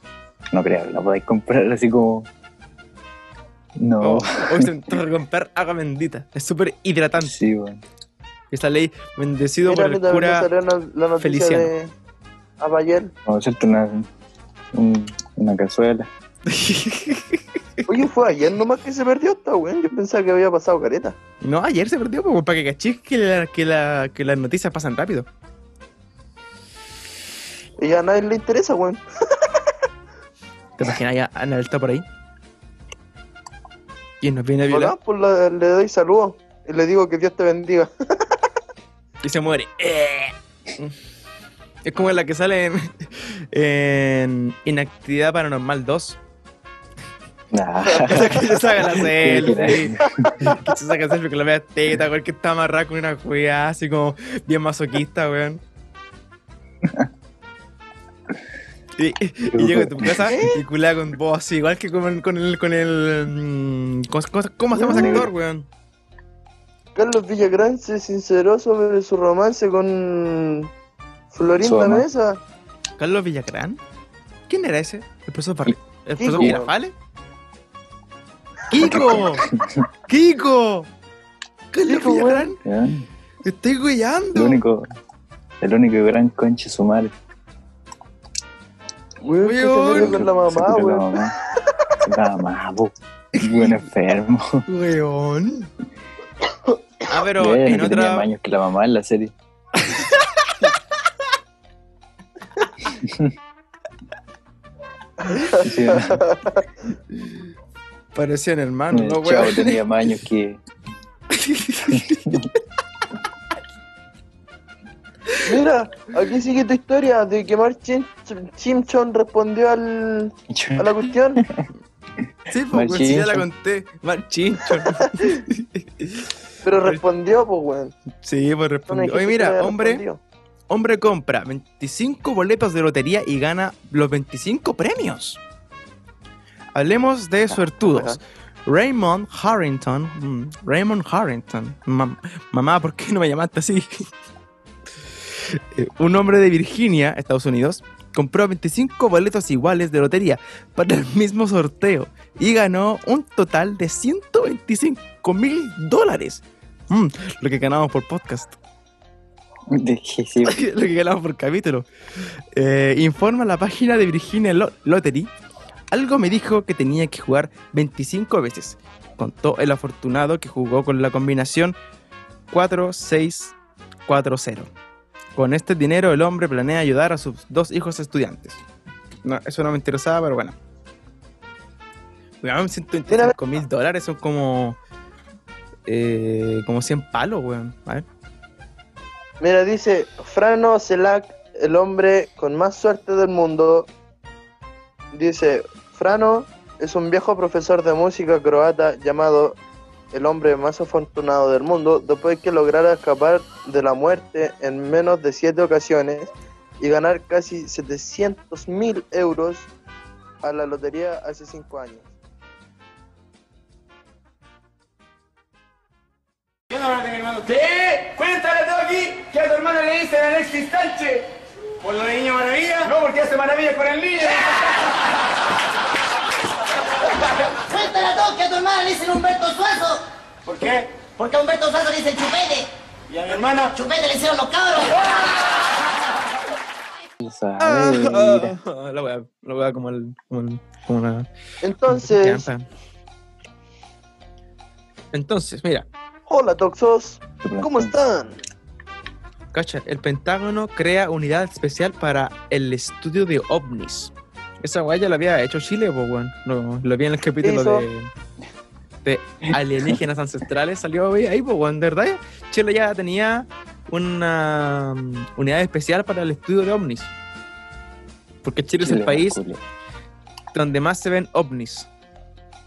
No creo, la podéis comprar así como. No, Oh, hoy se entró a romper agua bendita. Es súper hidratante. sí, weón. Esa ley, bendecido Mira, por el también me cura. salió la, la noticia Feliciano. de Abayel. Vamos a hacerte una, un- una cazuela. Oye, fue ayer nomás que se perdió esta, weón. Yo pensaba que había pasado careta. no, ayer se perdió, pues, para que cachis que, la- que, la- que las noticias pasan rápido. Y ya a nadie le interesa, weón. ¿Te imaginas ya Anabel está por ahí? Y nos viene a violar Hola, pues la- le doy saludos. Y le digo que Dios te bendiga. y se muere. Eh. Es como la que sale en, en Inactividad Paranormal 2. Nah. Esa que se saca la selfie. Qué que se saca selfie con la media teta, weón, que está amarrada con una cueva así como bien masoquista, weón. Y, y- y llego a tu casa y culea con vos así, igual que con, con el. Con el mm, ¿cómo, cómo- cómo se llama ese actor, weón? Carlos Villagrán se sinceró sobre su romance con Su Florinda mamá. Mesa. ¿Carlos Villagrán? ¿Quién era ese? ¿El profesor Barri ¿El profesor Kiko. Girafale? ¡Kiko! ¡Kiko! ¿Carlos Kiko, weón. Villagrán? ¿Ya? ¡Te estoy El guiando! único, el único gran conche su madre. Weón, que se Weón. peleó con la mamá, Se peleó La weón. mamá, la mamá, po. Buen enfermo. Weón. Ah, pero Bueno, en que tenía otra. más años que la mamá en la serie. Sí, Parecían hermanos, ¿no, el chavo weón? tenía más años que. Mira, aquí sigue tu historia de que Mark Chin- Simpson respondió al, a la cuestión. Sí, pues, weón, sí, ya la Marchincho. conté. Marchincho. Pero respondió, pues, weón. sí, pues Tú no respondí. Oye, dijiste que no mira, había hombre, respondido. hombre compra 25 boletos de lotería y gana los 25 premios. Hablemos de suertudos. Raymond Harrington. mm, Raymond Harrington. Mam- mamá, ¿por qué no me llamaste así? Eh, Un hombre de Virginia, Estados Unidos, compró 25 boletos iguales de lotería para el mismo sorteo y ganó un total de 125 mil dólares. Mm, lo que ganamos por podcast, Dije, sí, pues, lo que ganamos por capítulo. Eh, informa la página de Virginia Lo- Lottery. Algo me dijo que tenía que jugar 25 veces. Contó el afortunado que jugó con la combinación 4-6-4-0. Con este dinero el hombre planea ayudar a sus dos hijos estudiantes. No, eso no me interesaba, pero bueno. Weón, 125 mil dólares son como... eh, como 100 palos, weón. A ver. Mira, dice Frano Celac, el hombre con más suerte del mundo. Dice, Frano es un viejo profesor de música croata llamado el hombre más afortunado del mundo, después que lograra escapar de la muerte en menos de siete ocasiones y ganar casi 700 mil euros a la lotería hace cinco años. ¿Qué onda, hermano, mi hermano? ¿Qué? Cuéntale todo aquí que a tu hermano le diste el Alexis Sánchez. ¿Por lo de Niño Maravilla? No, porque hace maravilla con el niño. Suéltale a todos que a tu hermana le dicen Humberto Suazo. ¿Por qué? Porque a Humberto Suazo le dicen chupete. ¿Y a mi hermana? Chupete le hicieron los cabros. esa- mira. Ah, la weá, la weá como, el, como, el- como una. Entonces, trampa. Entonces, mira, hola Toxos, ¿cómo están? cacha, el Pentágono crea unidad especial para el estudio de ovnis. Esa weá ya la había hecho Chile, pues weón. No, lo vi en el capítulo hizo? de, de alienígenas ancestrales, salió ahí, pues weón, de verdad. Chile ya tenía una um, unidad especial para el estudio de ovnis. Porque Chile es el Chile, país culo. donde más se ven ovnis.